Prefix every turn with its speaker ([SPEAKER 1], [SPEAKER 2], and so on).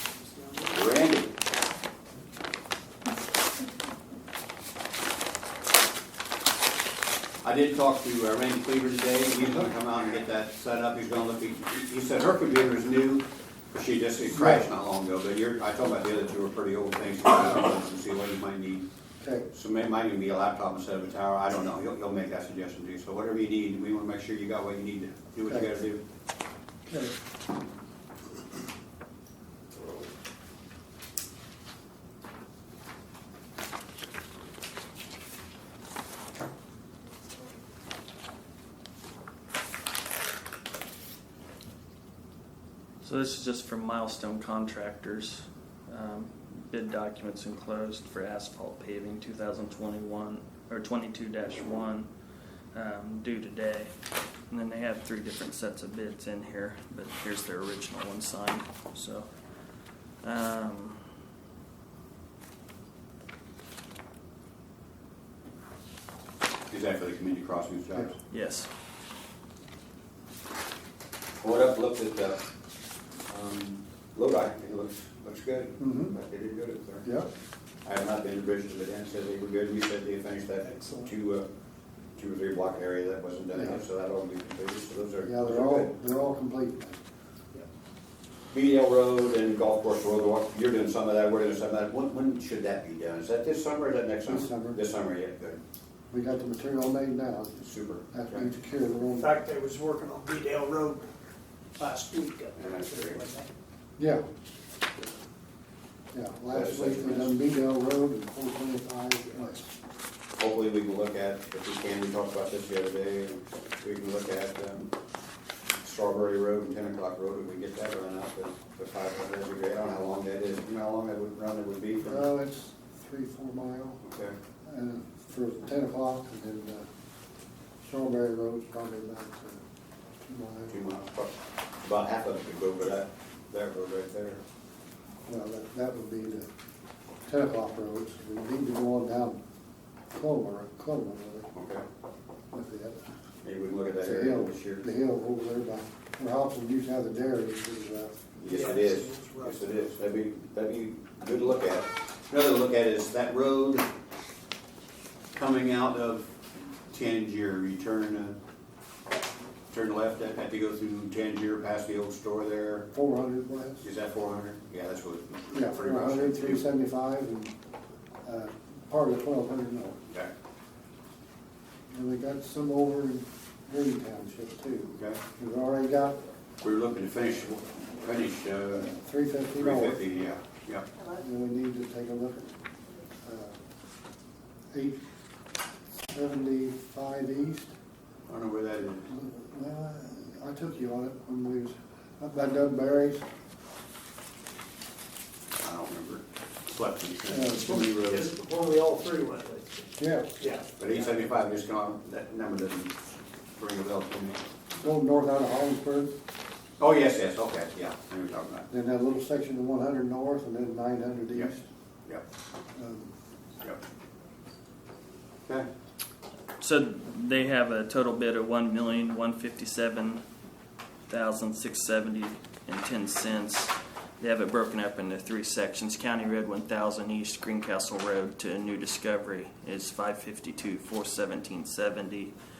[SPEAKER 1] did talk to uh, Randy Cleaver today, he's gonna come out and get that set up, he's gonna look, he, he said her computer is new, she just, it crashed not long ago, but you're, I told my dealer that you were pretty old things, to look at and see what you might need.
[SPEAKER 2] Okay,
[SPEAKER 1] So may, might even be a laptop instead of a tower, I don't know, he'll, he'll make that suggestion to you, so whatever you need, we wanna make sure you got what you need to do what you gotta do.
[SPEAKER 2] okay.
[SPEAKER 3] So this is just for milestone contractors. Um, Bid documents enclosed for asphalt paving 2021, or 22-1, um, due today. And then they have three different sets of bids in here, but here's their original one signed, so. um,
[SPEAKER 1] Is that for the community crossings jobs?
[SPEAKER 3] Yes,
[SPEAKER 1] Went up, looked at the, um, Lodi, it looks, looks good.
[SPEAKER 2] Mhm.
[SPEAKER 1] They did good up there.
[SPEAKER 2] Yep,
[SPEAKER 1] I have not been to Bridges, but Dan said they were good, you said they finished that
[SPEAKER 2] Excellent.
[SPEAKER 1] two, uh, two or three block area that wasn't done yet,
[SPEAKER 2] Yeah.
[SPEAKER 1] so that'll be completed, so those are.
[SPEAKER 2] yeah,
[SPEAKER 1] those
[SPEAKER 2] they're
[SPEAKER 1] are
[SPEAKER 2] all,
[SPEAKER 1] good.
[SPEAKER 2] they're all complete.
[SPEAKER 1] Beadle Road and Golf Course Road, what- you're doing some of that, we're doing some of that, when, when should that be done? Is that this summer or is that next summer?
[SPEAKER 2] This summer.
[SPEAKER 1] This summer, yeah, good,
[SPEAKER 2] We got the material made now,
[SPEAKER 1] super.
[SPEAKER 2] after
[SPEAKER 1] Okay.
[SPEAKER 2] we secure the
[SPEAKER 4] In
[SPEAKER 2] room.
[SPEAKER 4] fact, I was working on Beedale Road last week up there.
[SPEAKER 1] That's great.
[SPEAKER 2] Yeah. Yeah, last week we done Beadle Road and four twenty-five west.
[SPEAKER 1] Hopefully, we can look at, if we can, we talked about this the other day, and we can look at um, Strawberry Road and Ten O'Clock Road, if we get that run out, the, the five hundred, that'd be great, I don't know how long that is, you know how long that would, run it would be from?
[SPEAKER 2] Well, it's three, four mile,
[SPEAKER 1] Okay,
[SPEAKER 2] and for ten o'clock, and then, uh, Strawberry Road's probably about uh, two
[SPEAKER 1] two
[SPEAKER 2] miles.
[SPEAKER 1] miles, but about half of it could go over that, that road right there.
[SPEAKER 2] Well, that, that would be the ten o'clock roads, we need to go on down Clover, Clover Road,
[SPEAKER 1] Okay,
[SPEAKER 2] with that.
[SPEAKER 1] maybe we can look at that
[SPEAKER 2] The
[SPEAKER 1] area
[SPEAKER 2] hill,
[SPEAKER 1] this year.
[SPEAKER 2] the hill over there by, where Hobson used to have the dairy, it was, uh,
[SPEAKER 1] Yes, it is, yes, it is, that'd be, that'd be good to look at. Another look at is that road coming out of Tangier, you turn, uh, turn left, I had to go through Tangier, past the old store there,
[SPEAKER 2] four hundred west.
[SPEAKER 1] is that four hundred? Yeah, that's what.
[SPEAKER 2] Yeah,
[SPEAKER 1] pretty
[SPEAKER 2] four
[SPEAKER 1] much.
[SPEAKER 2] hundred, three seventy-five, and, uh, part of twelve hundred north.
[SPEAKER 1] Okay,
[SPEAKER 2] And we got some over in Green Township too.
[SPEAKER 1] okay,
[SPEAKER 2] We've already got
[SPEAKER 1] we were looking to finish, finish, uh,
[SPEAKER 2] three fifty
[SPEAKER 1] three
[SPEAKER 2] north,
[SPEAKER 1] fifty, yeah, yeah,
[SPEAKER 2] and we need to take a look at, uh, eight seventy-five east.
[SPEAKER 1] I don't know where that is.
[SPEAKER 2] Well, I- I took you on it when we was up by Doug Barry's.
[SPEAKER 1] I don't remember, slept in,
[SPEAKER 2] Yeah.
[SPEAKER 1] too many roads.
[SPEAKER 4] When we all three went, but-
[SPEAKER 2] Yeah,
[SPEAKER 4] yeah.
[SPEAKER 1] But eight seventy-five, just gone, that number doesn't ring a bell to me.
[SPEAKER 2] go north out of Hollinsburg,
[SPEAKER 1] Oh, yes, yes, okay, yeah, I know what you're talking about.
[SPEAKER 2] then that little section of one hundred north and then nine hundred
[SPEAKER 1] Yep.
[SPEAKER 2] east.
[SPEAKER 1] Yep,
[SPEAKER 2] Um,
[SPEAKER 1] yep. Okay,
[SPEAKER 3] so they have a total bid of one million one fifty-seven thousand six seventy and ten cents. They have it broken up into three sections. County Road one thousand east, Greencastle Road to New Discovery is five fifty-two, four seventeen seventy.